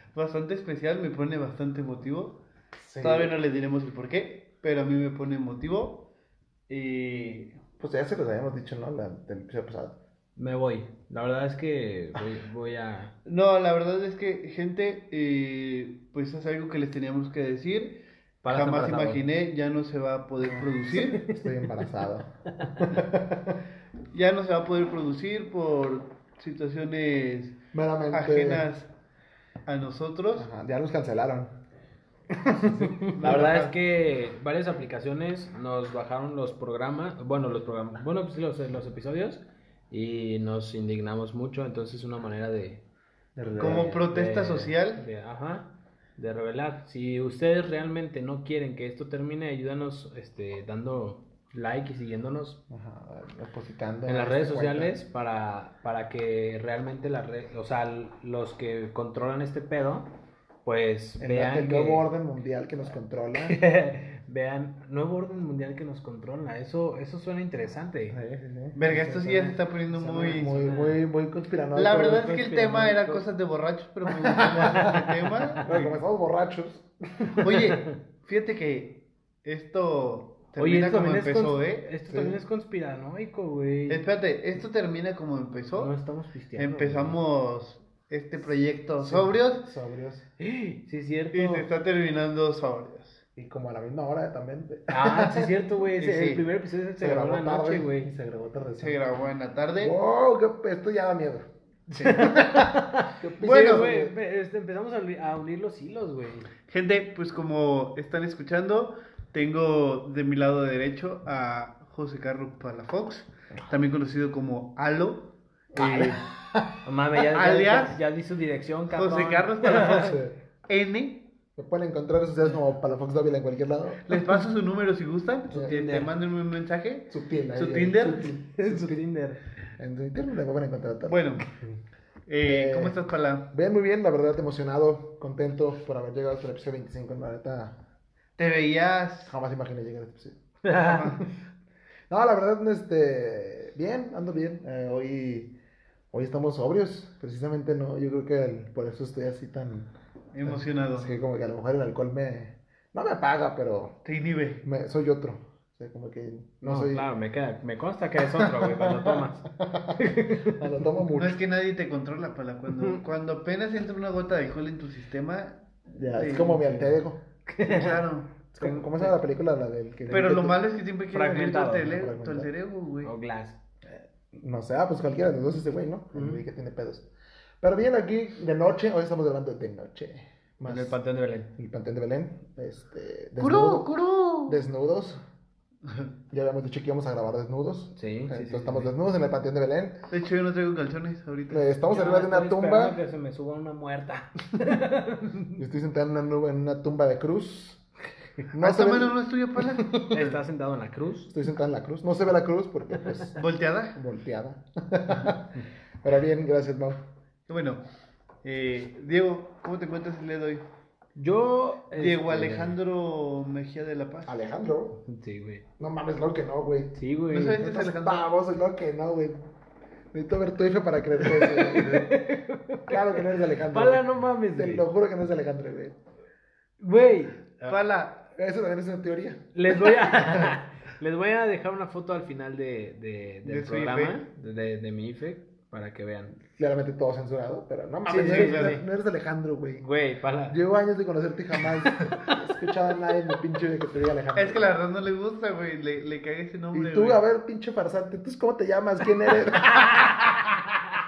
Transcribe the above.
bastante especial, me pone bastante emotivo. Todavía no les diremos el por qué, pero a mí me pone emotivo. Y Pues ya se los habíamos dicho, ¿no? La, del episodio pasado. Me voy. La verdad es que voy, voy a. no, la verdad es que gente, eh, pues es algo que les teníamos que decir. Para Jamás embarazado. imaginé, ya no se va a poder producir. Estoy embarazado. ya no se va a poder producir por situaciones Meramente. ajenas a nosotros. Ajá, ya nos cancelaron. La verdad es que varias aplicaciones nos bajaron los programas. Bueno, los programas. Bueno, pues los, los episodios. Y nos indignamos mucho. Entonces, una manera de. Como protesta de- social. de- ajá. De revelar. Si ustedes realmente no quieren que esto termine, ayúdanos este, dando like y siguiéndonos Ajá, este depositando. en las esta redes cuenta. sociales para, para que realmente la red, o sea, l- los que controlan este pedo, pues En vean el que- nuevo orden mundial que nos controla. Sí, vean nuevo orden mundial que nos controla. Eso eso suena interesante. sí, sí. Verga, esto sí ya se está poniendo Suena muy... Muy, muy, muy conspiranoico. La verdad es que el conspiranoico. tema era cosas de borrachos, pero me gustó más ese tema. Pero como estamos borrachos. Oye, fíjate que esto Oye, termina esto como también, es, empezó, cons- ¿eh? esto también es conspiranoico, güey. Espérate, esto termina como empezó. No estamos pisteando. Empezamos este proyecto sobrios Sobrios. güey. Sí, es y cierto. se está terminando sobrios. Y como a la misma hora también. Se, Ah, sí, es cierto, güey. Sí, Ese- sí. El primer episodio se, grabó en la noche, y güey. Se grabó tarde. Se grabó en la tarde. Wow, qué- esto ya da miedo. Sí. Qué Bueno, Sí, piso, güey, ve- este, empezamos a uni- a unir los hilos, güey. Gente, pues como están escuchando, tengo de mi lado derecho a José Carlos Palafox, también conocido como Alo. eh, No mames, ya, ya- Alias, ya, ya di su dirección, cabrón. José Carlos Palafox Sí. N. Me pueden encontrar en sus días como Palafox Dávila en cualquier lado. Les paso su número si gustan. Su eh, Te Tinder. manden un mensaje. Su Tinder. ¿Su Tinder? En su Tinder. En Twitter me pueden encontrar. tal. Bueno, eh, Eh, ¿cómo estás, Pala? Bien, muy bien, la verdad, emocionado, contento por haber llegado hasta el episodio 25. La neta, ¿Te veías? jamás imaginé llegar a este episodio. No, la verdad, este, bien, ando bien. Eh, hoy, hoy estamos sobrios, precisamente, ¿no? Yo creo que el- por eso estoy así tan... Emocionado. Así que como que a lo mejor el alcohol me... No me apaga, pero Te inhibe. me- soy otro. O sea, como que no, No, soy... claro, me, queda, me consta que es otro, güey, cuando tomas. Me lo tomo No es mucho. que nadie te controla, Pala. Cuando, cuando apenas entra una gota de alcohol en tu sistema, Ya, es Sí, como mi sí. alter ego. claro. Es como- ¿Cómo se llama la película? La del que... Pero que lo tú- malo es que siempre quieres abrir tu, Fragmentado, tele- ¿no? tu Fragmentado. cerebro, güey. O Glass. No sé, ah, pues cualquiera de los dos ese güey, ¿no? El Ujú. güey que tiene pedos. Pero bien, aquí de noche, hoy estamos grabando de noche. Más En el Panteón de Belén. el Panteón de Belén. Este, ¡Curú, desnudo- curú! desnudos. Ya habíamos dicho que íbamos a grabar desnudos. Sí, sí, Entonces sí, estamos sí. desnudos en el Panteón de Belén. De hecho, yo no traigo calzones ahorita. Eh, Estamos Yo arriba de una estoy tumba. esperando que se me suba una muerta. Yo estoy sentado en una, nube, en una tumba de cruz. No, No se ¿Esta ve- mano Ah, no es tuya, Pala? Está sentado en la cruz. Estoy sentado en la cruz. No se ve la cruz porque, pues, ¿Volteada? volteada. Pero bien, gracias, Mau. Bueno, eh, Diego, ¿cómo te encuentras el día de hoy? Yo. Diego este, Alejandro Mejía de la Paz. Alejandro. Sí, güey. No mames, lo que no, güey. Sí, güey. No sabes- Este es Estás Alejandro. baboso, claro que no, güey. Necesito ver tu IFE para creer que eso, güey. Claro que no eres de Alejandro. Pala, güey. no mames, Te güey. lo juro que no es de Alejandro, güey. Güey, Ah. Pala, Eso también es una teoría. les voy a. Les voy a dejar una foto al final de, de- del De su E. programa, de, de mi IFE, para que vean. Claramente todo censurado, pero no mames, Sí, no, sí, eres, claro. no eres de Alejandro, güey. Güey, pala. Llevo años de conocerte y jamás he escuchado a nadie en mi pinche vida que te diga Alejandro. es que la verdad no le gusta, güey. Le, le cagué ese nombre, Y tú, güey. a ver, pinche farsante, ¿tú cómo te llamas? ¿Quién eres?